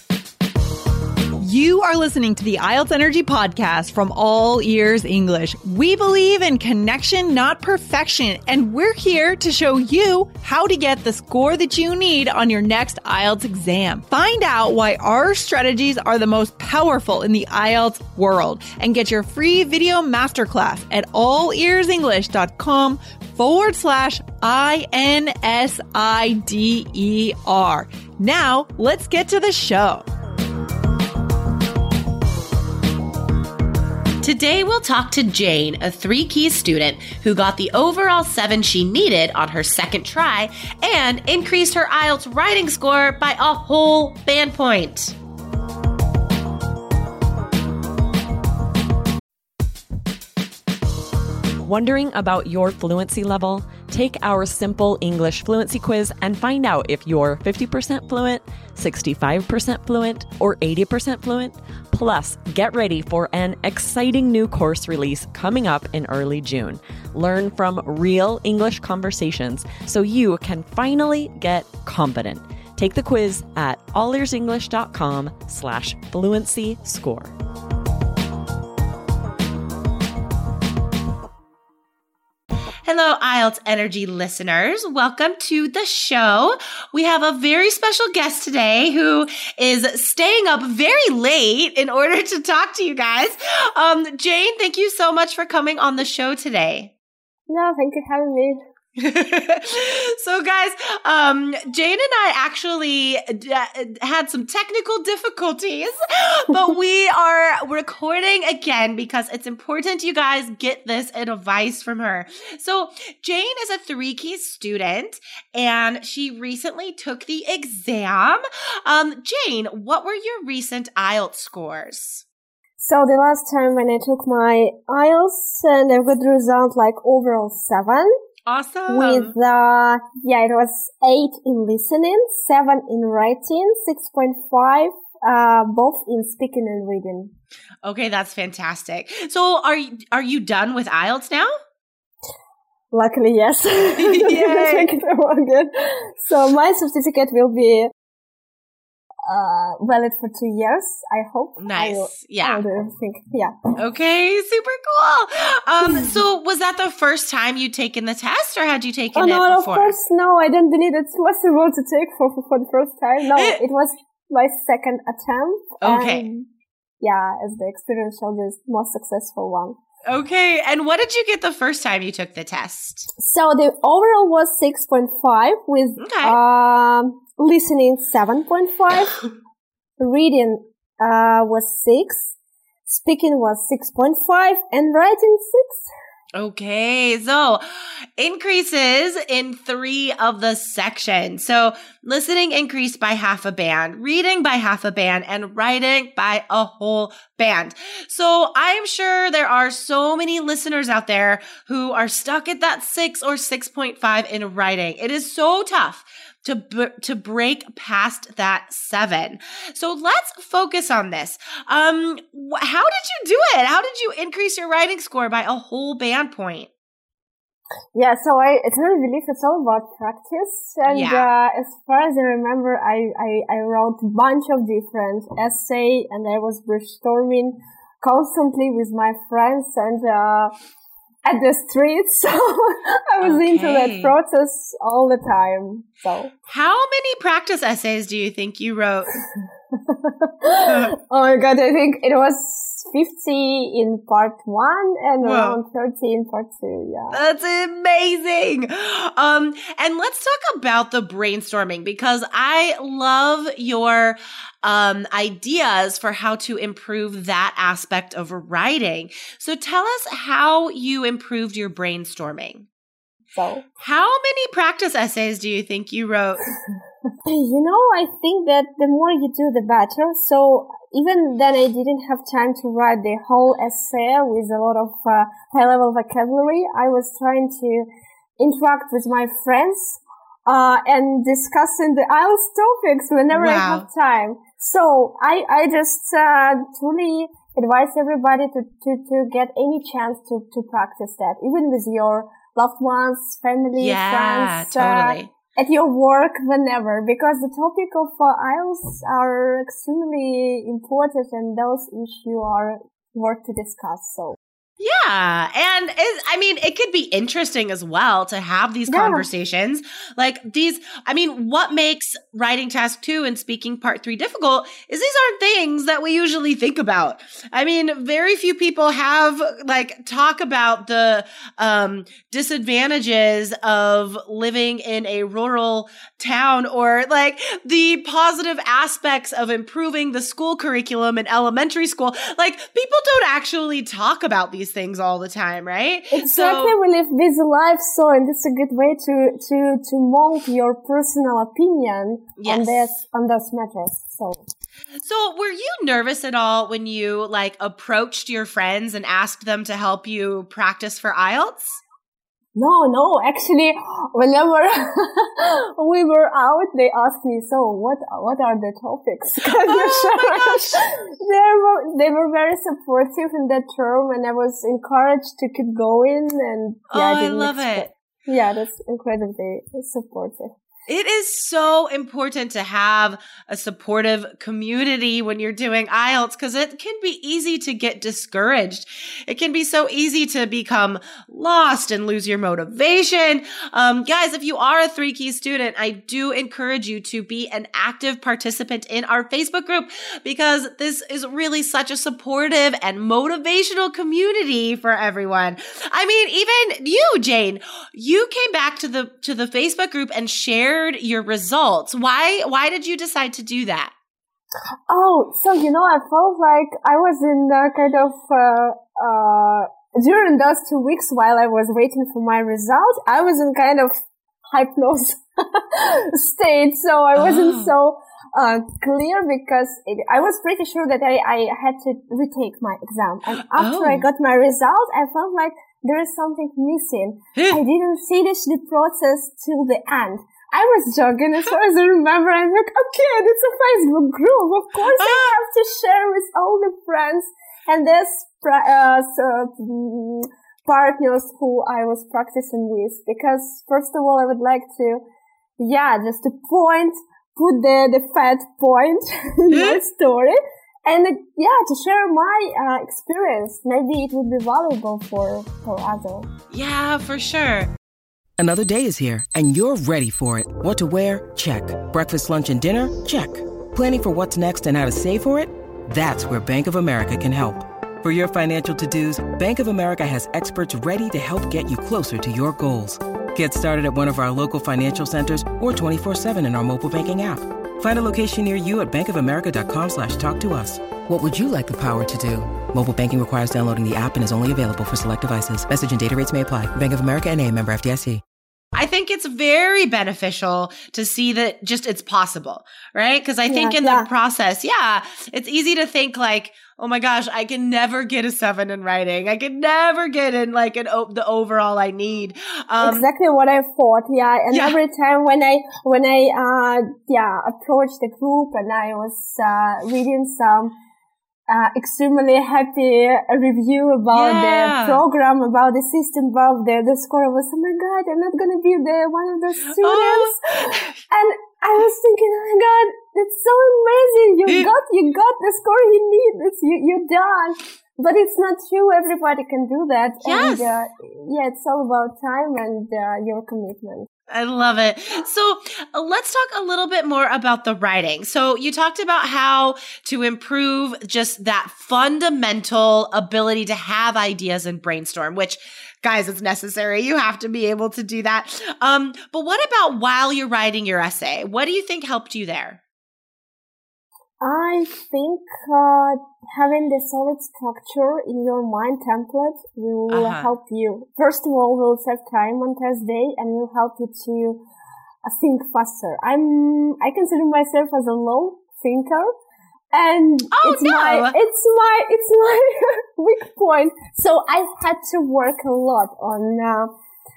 You are listening to the IELTS Energy Podcast from All Ears English. We believe in connection, not perfection, and we're here to show you how to get the score that you need on your next IELTS exam. Find out why our strategies are the most powerful in the IELTS world and get your free video masterclass at allearsenglish.com forward slash I N S I D E R. Now, let's get to the show. Today, we'll talk to Jane, a three keys student who got the overall seven she needed on her second try and increased her IELTS writing score by a whole band point. Wondering about your fluency level? Take our simple English fluency quiz and find out if you're 50% fluent, 65% fluent, or 80% fluent. Plus, get ready for an exciting new course release coming up in early June. Learn from real English conversations so you can finally get confident. Take the quiz at allearsenglish.com slash fluency score. Hello, IELTS Energy listeners. Welcome to the show. We have a very special guest today who is staying up very late in order to talk to you guys. Um, Jane, thank you so much for coming on the show today. No, thank you for having me. so guys um jane and i actually d- had some technical difficulties but we are recording again because it's important you guys get this advice from her. So jane is a three key student and she recently took the exam. Um jane what were your recent ielts scores? So the last time when I took my IELTS and I got the result like overall seven. Awesome. With uh yeah, it was eight in listening, seven in writing, six point five uh both in speaking and reading. Okay, that's fantastic. So are you are you done with IELTS now? Luckily, yes. So my certificate will be uh valid for two years. I hope. Nice. I yeah. I think. Yeah. Okay, super cool. Um, so was that the first time you'd taken the test, or had you taken Oh it no, of course no. I didn't believe it's possible to take for for, for the first time. No, Eh. it was my second attempt. Okay. and yeah, as the experience showed, the most successful one. Okay, and what did you get the first time you took the test? So the overall was six point five with Okay. um listening seven point five, reading uh was six, speaking was six point five, and writing six. Okay, so increases in three of the sections. So listening increased by half a band, reading by half a band, and writing by a whole band. So I'm sure there are so many listeners out there who are stuck at that six or 6.5 in writing. It is so tough to b- to break past that seven. So let's focus on this. Um, wh- how did you do it? How did you increase your writing score by a whole band point? Yeah, so I, I truly believe it's all about practice. And Yeah. uh, as far as I remember, I, I, I wrote a bunch of different essay and I was brainstorming constantly with my friends and uh, at the streets. So I was into that process all the time. So, How many practice essays do you think you wrote? oh my god, I think it was 50 in part one and Whoa. around 30 in part two. Yeah. That's amazing. Um, and let's talk about the brainstorming because I love your um, ideas for how to improve that aspect of writing. So tell us how you improved your brainstorming. So. How many practice essays do you think you wrote? You know, I think that the more you do, the better. So even then, I didn't have time to write the whole essay with a lot of uh, high-level vocabulary. I was trying to interact with my friends uh, and discussing the IELTS topics whenever I have time. So I I just uh, truly advise everybody to, to, to get any chance to, to practice that, even with your loved ones, family, Yeah, friends, uh, at your work, whenever, because the topic of uh, IELTS are extremely important and those issues are worth to discuss. So Yeah. And I mean, it could be interesting as well to have these Yeah. conversations. Like these, I mean, what makes writing task two and speaking part three difficult is these aren't things that we usually think about. I mean, very few people have like talk about the um, disadvantages of living in a rural town or like the positive aspects of improving the school curriculum in elementary school. Like people don't actually talk about these things all the time, right? Exactly, we live busy lives, so and it's a good way to to to mold your personal opinion on Yes. this on those matters. So So, were you nervous at all when you like approached your friends and asked them to help you practice for IELTS? No, no, actually, whenever we were out, they asked me, "So what what are the topics?" Oh my gosh. they were they were very supportive in that term, and I was encouraged to keep going. And yeah, oh, I didn't love expect- it. Yeah, that's incredibly supportive. It is so important to have a supportive community when you're doing IELTS because it can be easy to get discouraged. It can be so easy to become lost and lose your motivation. Um, guys, if you are a three key student, I do encourage you to be an active participant in our Facebook group because this is really such a supportive and motivational community for everyone. I mean, even you, Jane, you came back to the to the Facebook group and shared your results. Why why did you decide to do that? Oh, so you know, I felt like I was in a kind of uh, uh, during those two weeks while I was waiting for my results. I was in kind of hypnosis state, so I wasn't Oh. so uh, clear because it, I was pretty sure that I, I had to retake my exam. And after I Oh. got my result, I felt like there is something missing. I didn't finish the process till the end. I was jogging as far as I remember. I'm like, okay, it's a Facebook group. Of course, I have to share with all the friends and this uh, so, mm, partners who I was practicing with. Because first of all, I would like to, yeah, just to point, put the the fat point in my story. And uh, yeah, to share my uh, experience, maybe it would be valuable for for others. Yeah, for sure. Another day is here, and you're ready for it. What to wear? Check. Breakfast, lunch, and dinner? Check. Planning for what's next and how to save for it? That's where Bank of America can help. For your financial to dos, Bank of America has experts ready to help get you closer to your goals. Get started at one of our local financial centers or 24-7 in our mobile banking app. Find a location near you at bankofamerica.com slash talk to us. What would you like the power to do? Mobile banking requires downloading the app and is only available for select devices. Message and data rates may apply. Bank of America and a member FDIC. I think it's very beneficial to see that just it's possible, right? Because I think Yeah, in yeah. the process, yeah, it's easy to think like, oh my gosh, I can never get a seven in writing. I can never get in like an o- the overall I need. Um, exactly what I thought. Yeah, and Yeah. every time when I when I uh yeah approached the group and I was uh, reading some uh, extremely happy review about Yeah. the program, about the system, about the the score, I was oh my god, I'm not gonna be the one of the students. And I was thinking, oh my god, it's so amazing! You got you got the score you need. It's you you're done. But it's not true. Everybody can do that. Yes. And, uh, yeah, it's all about time and uh, your commitment. I love it. So uh, let's talk a little bit more about the writing. So you talked about how to improve just that fundamental ability to have ideas and brainstorm, which guys, it's necessary. You have to be able to do that. Um, but what about while you're writing your essay? What do you think helped you there? I think uh, having the solid structure in your mind template will Uh-huh. help you. First of all, will save time on test day and will help you to uh, think faster. I'm I consider myself as a low thinker, and Oh, it's no. my it's my it's my weak point. So I had to work a lot on uh,